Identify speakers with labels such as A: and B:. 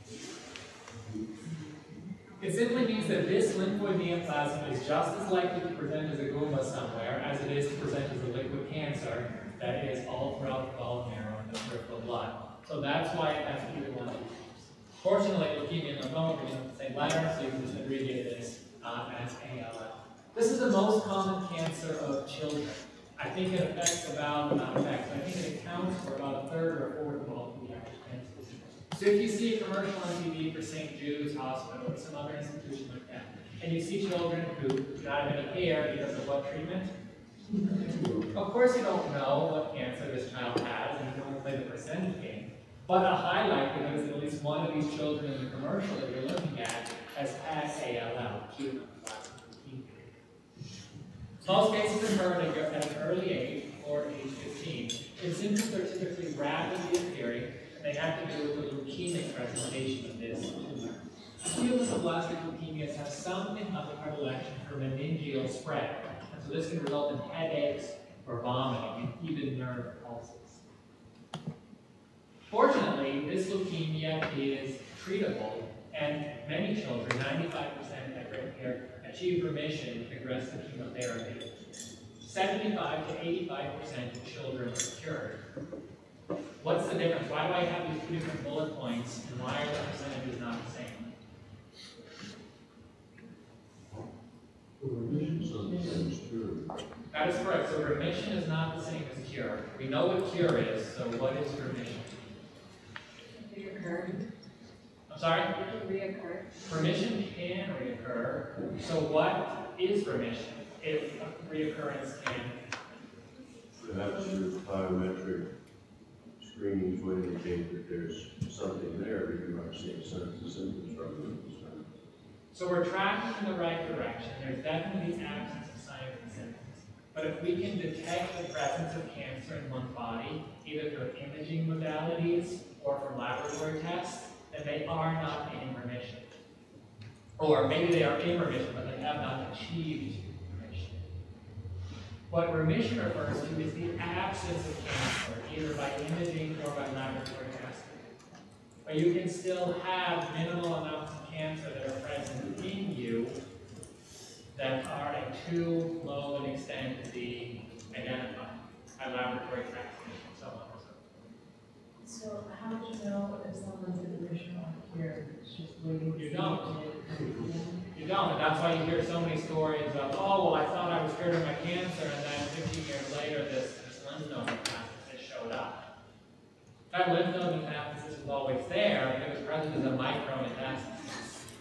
A: It simply means that this lymphoid neoplasm is just as likely to present as a Goomba somewhere as it is to present as a liquid cancer that is all throughout the bone marrow and the peripheral blood. So that's why it has either one of these. Fortunately, leukemia and lymphoma begin with the same letter, so you can just abbreviate this uh, as ALL. This is the most common cancer of children. I think it affects about, not affects, I think it accounts for about a third or a fourth of all. So if you see a commercial on TV for St. Jude's Hospital or some other institution like that, and you see children who die of a hair because of what treatment? Of course, you don't know what cancer this child has, and you don't play the percentage game. But a high likelihood is that at least one of these children in the commercial that you're looking at has ALL, acute. Most cases occur at an early age, or age 15. And symptoms are typically rapidly appearing, they have to do with the leukemic presentation of this tumor. Acute lymphoblastic leukemias have something of a predilection for meningeal spread, and so this can result in headaches or vomiting and even nerve palsies. Fortunately, this leukemia is treatable, and many children, 95% at great care, achieve remission with aggressive chemotherapy. 75 to 85% of children are cured. What's the difference? Why do I have these two different bullet points, and why are the percentages not the same?
B: Remission something is true.
A: That is correct. So remission is not the same as cure. We know what cure is, so what is remission?
C: Reoccur.
A: I'm sorry?
C: Reoccur.
A: Remission can reoccur. So what is remission if a reoccurrence can?
B: Perhaps your biometric screenings would indicate that there's something there, but you're not seeing signs and symptoms from it.
A: So we're tracking in the right direction. There's definitely absence of signs and symptoms. But if we can detect the presence of cancer in one body, either through imaging modalities or from laboratory tests, then they are not in remission. Or maybe they are in remission, but they have not achieved. What remission refers to is the absence of cancer, either by imaging or by laboratory testing. But you can still have minimal amounts of cancer that are present in you that are at too low an extent to be identified by laboratory testing and so on and so forth.
D: So how do you know if someone's in remission or cure? It's just waiting. to
A: You don't. You don't, and that's why you hear so many stories of, oh, well, I thought I was cured of my cancer, and then fifteen years later, this, this lymph node metastasis showed up. That lymph node metastasis was always there, it was present as a micrometastasis.